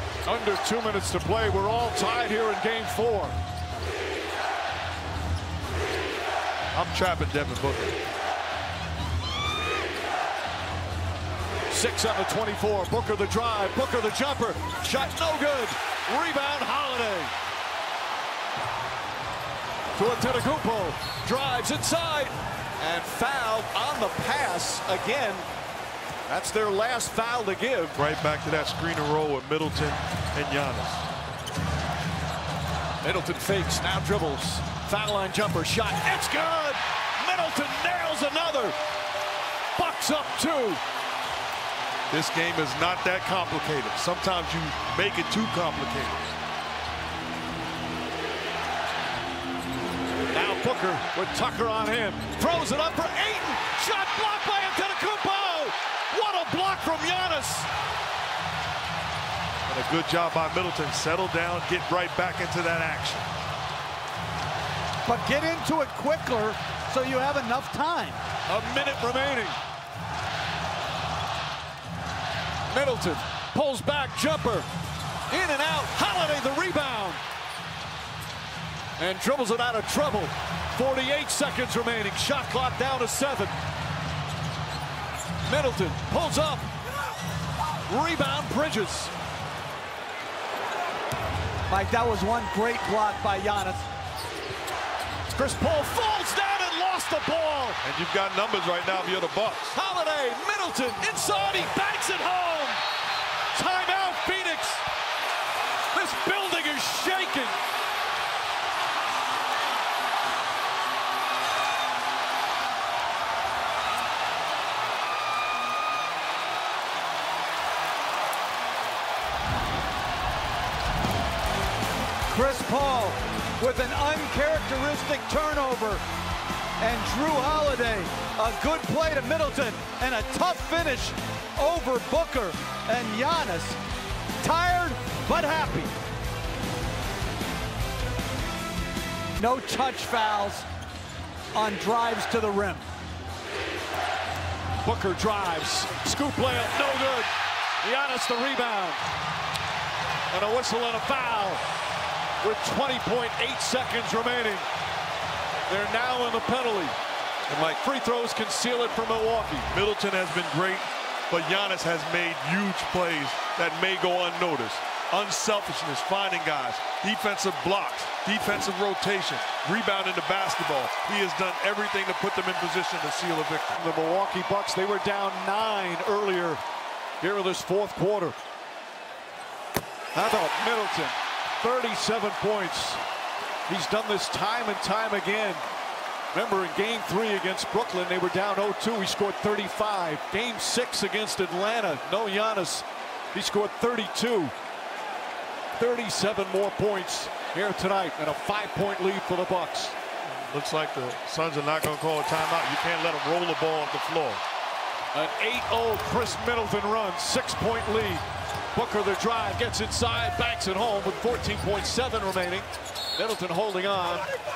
Under two minutes to play. We're all tied here in game four. I'm trapping Devin Booker. Six on the 24. Booker the drive. Booker the jumper. Shot no good. Rebound Holiday. To Antetokounmpo. Drives inside. And fouled on the pass again. That's their last foul to give. Right back to that screen and roll with Middleton and Giannis. Middleton fakes, now dribbles. Foul line jumper, shot, it's good! Middleton nails another. Bucks up two. This game is not that complicated. Sometimes you make it too complicated. Now with Tucker on him. Throws it up for Ayton. Shot blocked by Antetokounmpo. What a block from Giannis. And a good job by Middleton. Settle down, get right back into that action. But get into it quicker so you have enough time. A minute remaining. Middleton pulls back, jumper. In and out, Holiday the rebound. And dribbles it out of trouble. 48 seconds remaining, shot clock down to seven. Middleton pulls up. Rebound, Bridges. Mike, that was one great block by Giannis. Chris Paul falls down and lost the ball. And you've got numbers right now if you're the Bucks. Holiday, Middleton, inside, he banks it home. Timeout, Phoenix. Chris Paul with an uncharacteristic turnover. And Jrue Holiday, a good play to Middleton and a tough finish over Booker and Giannis. Tired but happy. No touch fouls on drives to the rim. Booker drives. Scoop layup, no good. Giannis the rebound. And a whistle and a foul with 20.8 seconds remaining. They're now in the penalty. And like Free throws can seal it for Milwaukee. Middleton has been great, but Giannis has made huge plays that may go unnoticed. Unselfishness, finding guys, defensive blocks, defensive rotation, rebounding the basketball. He has done everything to put them in position to seal a victory. The Milwaukee Bucks, they were down nine earlier here in this fourth quarter. How about Middleton? 37 points. He's done this time and time again. Remember in game three against Brooklyn, they were down 0-2. He scored 35. Game six against Atlanta, no Giannis. He scored 32. 37 more points here tonight and a five-point lead for the Bucks. Looks like the Suns are not going to call a timeout. You can't let them roll the ball off the floor. An 8-0 Khris Middleton run, six-point lead. Booker the drive, gets inside, banks it home with 14.7 remaining. Middleton holding on,